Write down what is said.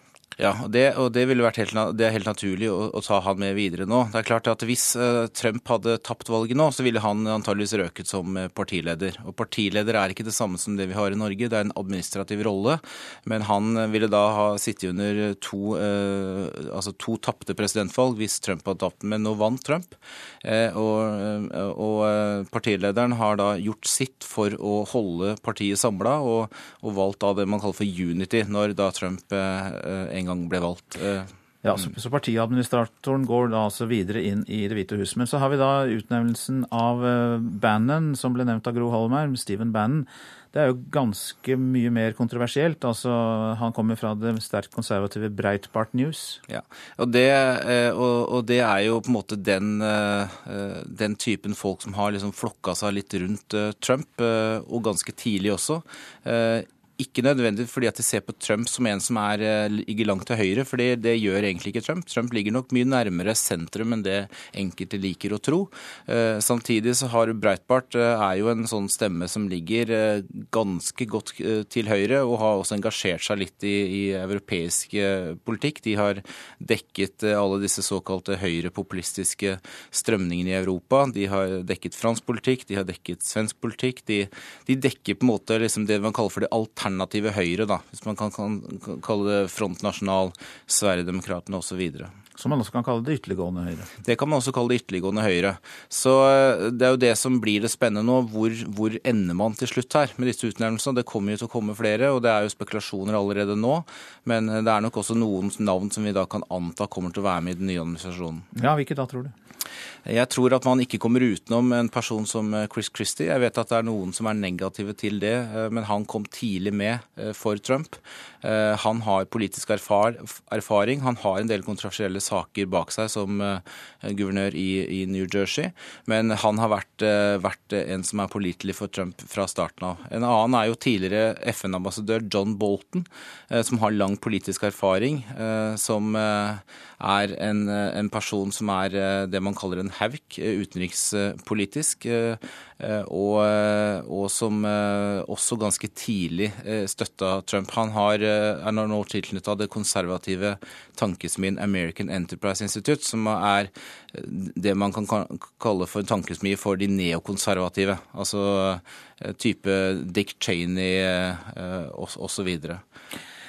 Ja, det, og det, vært helt, det er helt naturlig å, å, ta han med videre nå. Det er klart at Hvis uh, Trump hadde tapt valget nå, så ville han antageligvis røket som eh, partileder. Og Partileder er ikke det samme som det vi har i Norge, det er en administrativ rolle. Men han ville da ha sittet under to, uh, altså to tapte presidentvalg hvis Trump hadde tapt. Men nå vant Trump. Uh, og, og partilederen har da gjort sitt for å holde partiet samla, og, og, valgt da det man kaller for unity, når da Trump en gang ble valgt. Eh, ja, så, partiadministratoren går da altså videre inn i Det hvite hus. Men så har vi da utnevnelsen av Bannon, som ble nevnt av Gro Holmer, Stephen Bannon. Det er jo ganske mye mer kontroversielt. Altså, han kommer fra det sterkt konservative Breitbart News. Ja, og det, eh, og, det er jo på en måte den, den, typen folk som har liksom flokka seg litt rundt Trump, og ganske tidlig også ikke nødvendig fordi at de ser på Trump som en som er, eh, ligger langt til høyre, for det, gjør egentlig ikke Trump. Trump ligger nok mye nærmere sentrum enn det enkelte liker å tro. Eh, samtidig så har Breitbart eh, er jo en sånn stemme som ligger ganske godt til høyre, og har også engasjert seg litt i, i europeisk politikk. De har dekket alle disse såkalte høyrepopulistiske strømningene i Europa. De har dekket fransk politikk, de har dekket svensk politikk. De, de dekker på en måte liksom det man kaller for det alternative alternative Høyre, da, hvis man kan, kan kalle det Front Nasjonal, Sverigedemokraterna osv. Som man også kan kalle det ytterliggående Høyre? Det kan man også kalle det ytterliggående Høyre. Så eh, det er jo det som blir det spennende nå. Hvor, hvor ender man til slutt her med disse utnevnelsene? Det kommer jo til å komme flere, og det er jo spekulasjoner allerede nå. Men eh, det er nok også noen navn som vi da kan anta kommer til å være med i den nye administrasjonen. Ja, hvilke da, tror du? Jeg tror at man ikke kommer utenom en person som eh, Chris Christie. Jeg vet at det er noen som er negative til det, eh, men han kom tidlig med eh, for Trump. Han har politisk erfaring. Han har en del kontroversielle saker bak seg som guvernør i, New Jersey, men han har vært, vært, en som er pålitelig for Trump fra starten av. En annen er jo tidligere FN-ambassadør John Bolton, som har lang politisk erfaring, som er en, en person som er det man kaller en hauk utenrikspolitisk, og, og, som også ganske tidlig støtta Trump. Han har, er nå tilknytta det konservative tankesmien American Enterprise Institute, som er det man kan kalle for en tankesmie for de neokonservative. Altså type Dick Cheney osv.